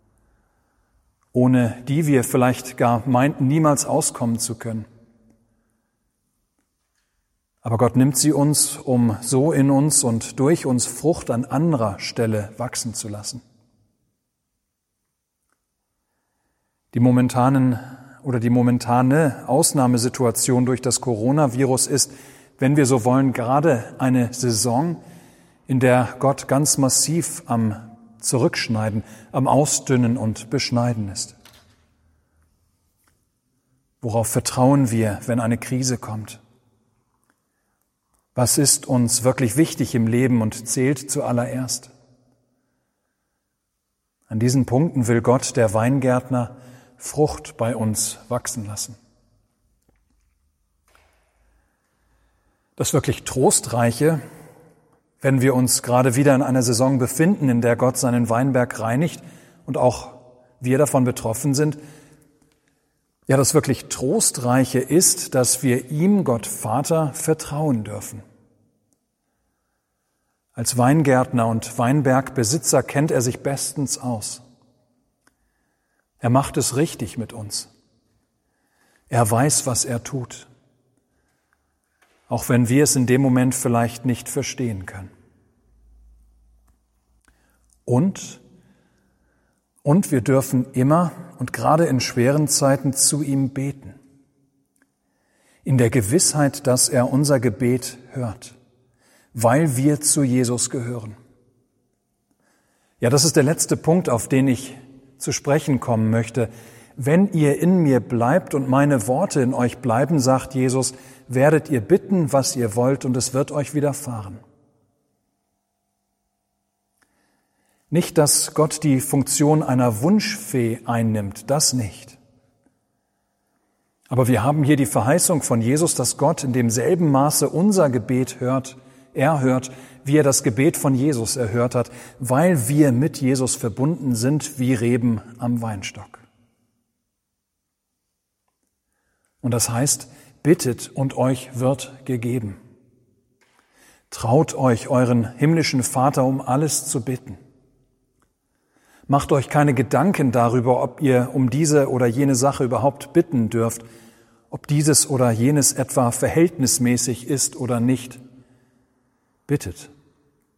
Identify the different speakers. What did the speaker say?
Speaker 1: ohne die wir vielleicht gar meinten, niemals auskommen zu können. Aber Gott nimmt sie uns, um so in uns und durch uns Frucht an anderer Stelle wachsen zu lassen. Die momentanen oder die momentane Ausnahmesituation durch das Coronavirus ist, wenn wir so wollen, gerade eine Saison, in der Gott ganz massiv am Zurückschneiden, am Ausdünnen und Beschneiden ist. Worauf vertrauen wir, wenn eine Krise kommt? Was ist uns wirklich wichtig im Leben und zählt zuallererst? An diesen Punkten will Gott, der Weingärtner, Frucht bei uns wachsen lassen. Das wirklich Trostreiche, wenn wir uns gerade wieder in einer Saison befinden, in der Gott seinen Weinberg reinigt und auch wir davon betroffen sind, ja, das wirklich Trostreiche ist, dass wir ihm, Gott Vater, vertrauen dürfen. Als Weingärtner und Weinbergbesitzer kennt er sich bestens aus. Er macht es richtig mit uns. Er weiß, was er tut, auch wenn wir es in dem Moment vielleicht nicht verstehen können. Und, und wir dürfen immer und gerade in schweren Zeiten zu ihm beten, in der Gewissheit, dass er unser Gebet hört, weil wir zu Jesus gehören. Ja, das ist der letzte Punkt, auf den ich zu sprechen kommen möchte. Wenn ihr in mir bleibt und meine Worte in euch bleiben, sagt Jesus, werdet ihr bitten, was ihr wollt, und es wird euch widerfahren. Nicht, dass Gott die Funktion einer Wunschfee einnimmt, das nicht. Aber wir haben hier die Verheißung von Jesus, dass Gott in demselben Maße unser Gebet hört, er hört, wie er das Gebet von Jesus erhört hat, weil wir mit Jesus verbunden sind wie Reben am Weinstock. Und das heißt, bittet und euch wird gegeben. Traut euch euren himmlischen Vater um alles zu bitten. Macht euch keine Gedanken darüber, ob ihr um diese oder jene Sache überhaupt bitten dürft, ob dieses oder jenes etwa verhältnismäßig ist oder nicht. Bittet.